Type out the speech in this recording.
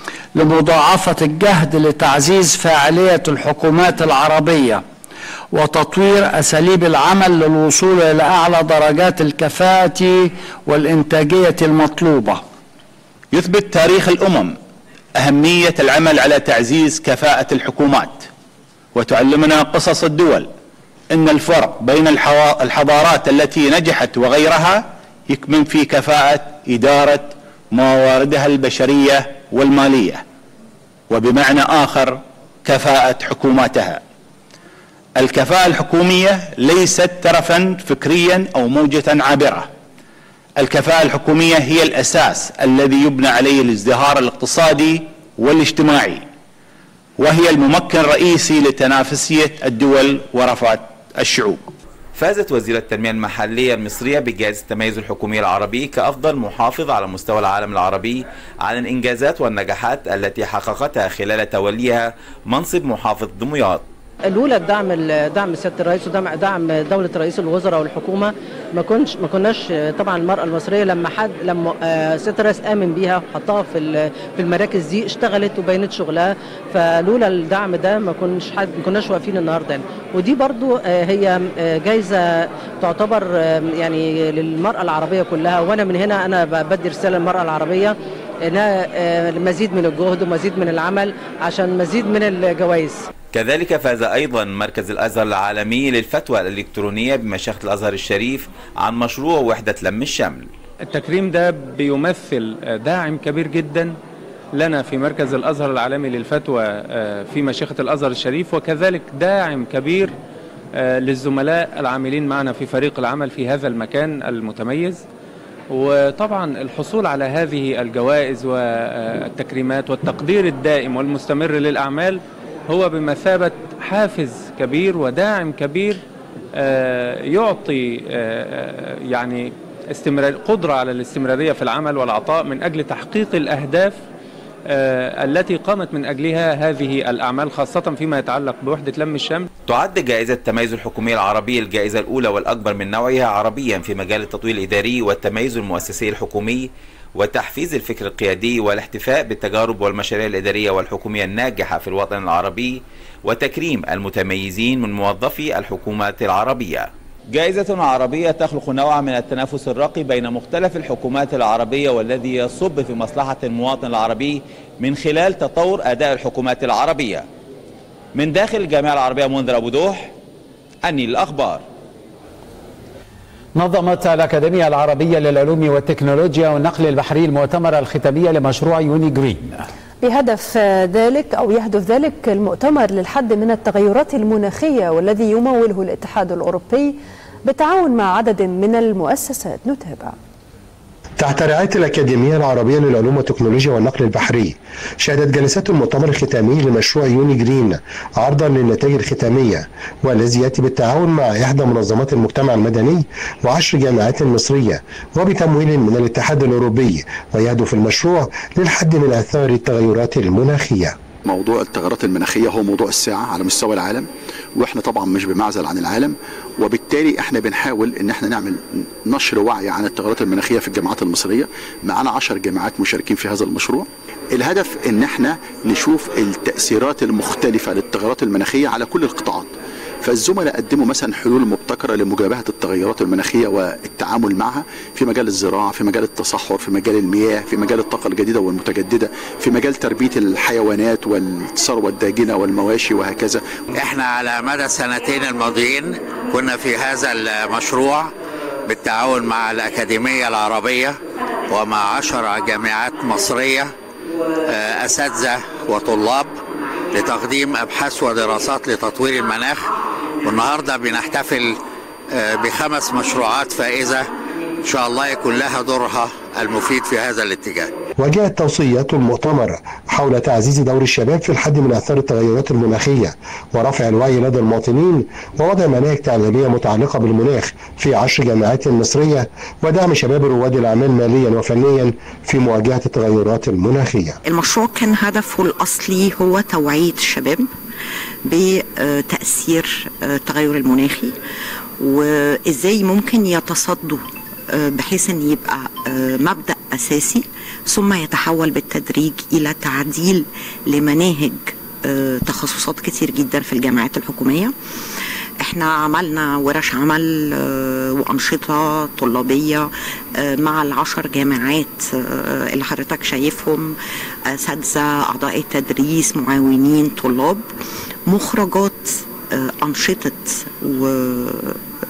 لمضاعفة الجهد لتعزيز فاعلية الحكومات العربية. وتطوير أساليب العمل للوصول إلى أعلى درجات الكفاءة والإنتاجية المطلوبة. يثبت تاريخ الأمم أهمية العمل على تعزيز كفاءة الحكومات. وتعلمنا قصص الدول إن الفرق بين الحضارات التي نجحت وغيرها يكمن في كفاءة إدارة مواردها البشرية والمالية وبمعنى آخر كفاءة حكوماتها. الكفاءة الحكومية ليست ترفا فكريا أو موجة عابرة. الكفاءة الحكومية هي الأساس الذي يبنى عليه الازدهار الاقتصادي والاجتماعي وهي الممكن الرئيسي لتنافسية الدول ورفعة الشعوب. فازت وزيرة التنمية المحلية المصرية بجائزة التميز الحكومي العربي كأفضل محافظ على مستوى العالم العربي عن الإنجازات والنجاحات التي حققتها خلال توليها منصب محافظ دمياط. الأولى دعم دعم سيادة الرئيس ودعم دعم دولة رئيس الوزراء والحكومة. ما كنش ما كناش طبعا المرأة المصرية لما حد لما سيادة الرئيس آمن بيها وحطها في في المراكز دي اشتغلت وبينت شغلها. فلولا الدعم ده ما كناش حد ما كناش واقفين النهارده. ودي برضو هي جايزة تعتبر يعني للمرأة العربية كلها. وأنا من هنا أنا بدي رسالة للمرأة العربية. إنها مزيد من الجهد ومزيد من العمل عشان مزيد من الجوائز. كذلك فاز أيضا مركز الأزهر العالمي للفتوى الإلكترونية بمشيخة الأزهر الشريف عن مشروع وحدة لم الشمل. التكريم ده بيمثل داعم كبير جدا لنا في مركز الأزهر العالمي للفتوى في مشيخة الأزهر الشريف وكذلك داعم كبير للزملاء العاملين معنا في فريق العمل في هذا المكان المتميز. وطبعا الحصول على هذه الجوائز والتكريمات والتقدير الدائم والمستمر للأعمال هو بمثابة حافز كبير وداعم كبير يعطي يعني استمرار قدرة على الاستمرارية في العمل والعطاء من أجل تحقيق الأهداف التي قامت من أجلها هذه الأعمال خاصة فيما يتعلق بوحدة لم الشمل تعد جائزة التميز الحكومي العربي الجائزة الأولى والأكبر من نوعها عربيا في مجال التطوير الإداري والتميز المؤسسي الحكومي وتحفيز الفكر القيادي والاحتفاء بالتجارب والمشاريع الإدارية والحكومية الناجحة في الوطن العربي وتكريم المتميزين من موظفي الحكومات العربية. جائزة عربية تخلق نوعا من التنافس الراقي بين مختلف الحكومات العربية والذي يصب في مصلحة المواطن العربي من خلال تطور أداء الحكومات العربية. من داخل الجامعة العربية منذر أبو دوح النيل الأخبار. نظمت الأكاديمية العربية للعلوم والتكنولوجيا والنقل البحري المؤتمر الختامية لمشروع يوني جرين بهدف ذلك أو يهدف ذلك المؤتمر للحد من التغيرات المناخية والذي يموله الاتحاد الأوروبي بالتعاون مع عدد من المؤسسات. نتابع. تحت رعاية الأكاديمية العربية للعلوم والتكنولوجيا والنقل البحري شهدت جلسات المؤتمر الختامي لمشروع يوني جرين عرضا للنتائج الختامية والذي يأتي بالتعاون مع إحدى منظمات المجتمع المدني وعشر جامعات مصرية وبتمويل من الاتحاد الأوروبي ويهدف المشروع للحد من آثار التغيرات المناخية. موضوع التغيرات المناخية هو موضوع الساعة على مستوى العالم وإحنا طبعا مش بمعزل عن العالم وبالتالي إحنا بنحاول إن إحنا نعمل نشر وعي عن التغيرات المناخية في الجامعات المصرية. معانا 10 جامعات مشاركين في هذا المشروع. الهدف إن إحنا نشوف التأثيرات المختلفة للتغيرات المناخية على كل القطاعات. فالزملاء قدموا مثلا حلول مبتكرة لمجابهة التغيرات المناخية والتعامل معها في مجال الزراعة، في مجال التصحر، في مجال المياه، في مجال الطاقة الجديدة والمتجددة، في مجال تربية الحيوانات والثروة الداجنة والمواشي وهكذا. إحنا على مدى السنتين الماضيين كنا في هذا المشروع بالتعاون مع الأكاديمية العربية ومع عشر جامعات مصرية أساتذة وطلاب لتقديم أبحاث ودراسات لتطوير المناخ والنهاردة بنحتفل بخمس مشروعات فائزة إن شاء الله يكون لها دورها المفيد في هذا الاتجاه وجاءت توصيات المؤتمر حول تعزيز دور الشباب في الحد من آثار التغيرات المناخية ورفع الوعي لدى المواطنين ووضع مناهج تعليمية متعلقة بالمناخ في عشر جامعات مصرية ودعم شباب رواد الأعمال ماليا وفنيا في مواجهة التغيرات المناخية. المشروع كان هدفه الأصلي هو توعية الشباب بتأثير التغير المناخي وإزاي ممكن يتصدوا بحيث إن يبقى مبدأ أساسي ثم يتحول بالتدريج إلى تعديل لمناهج تخصصات كتير جدا في الجامعات الحكومية. إحنا عملنا ورش عمل وأنشطة طلابية مع العشر جامعات اللي حضرتك شايفهم اساتذه أعضاء التدريس معاونين طلاب مخرجات أنشطة و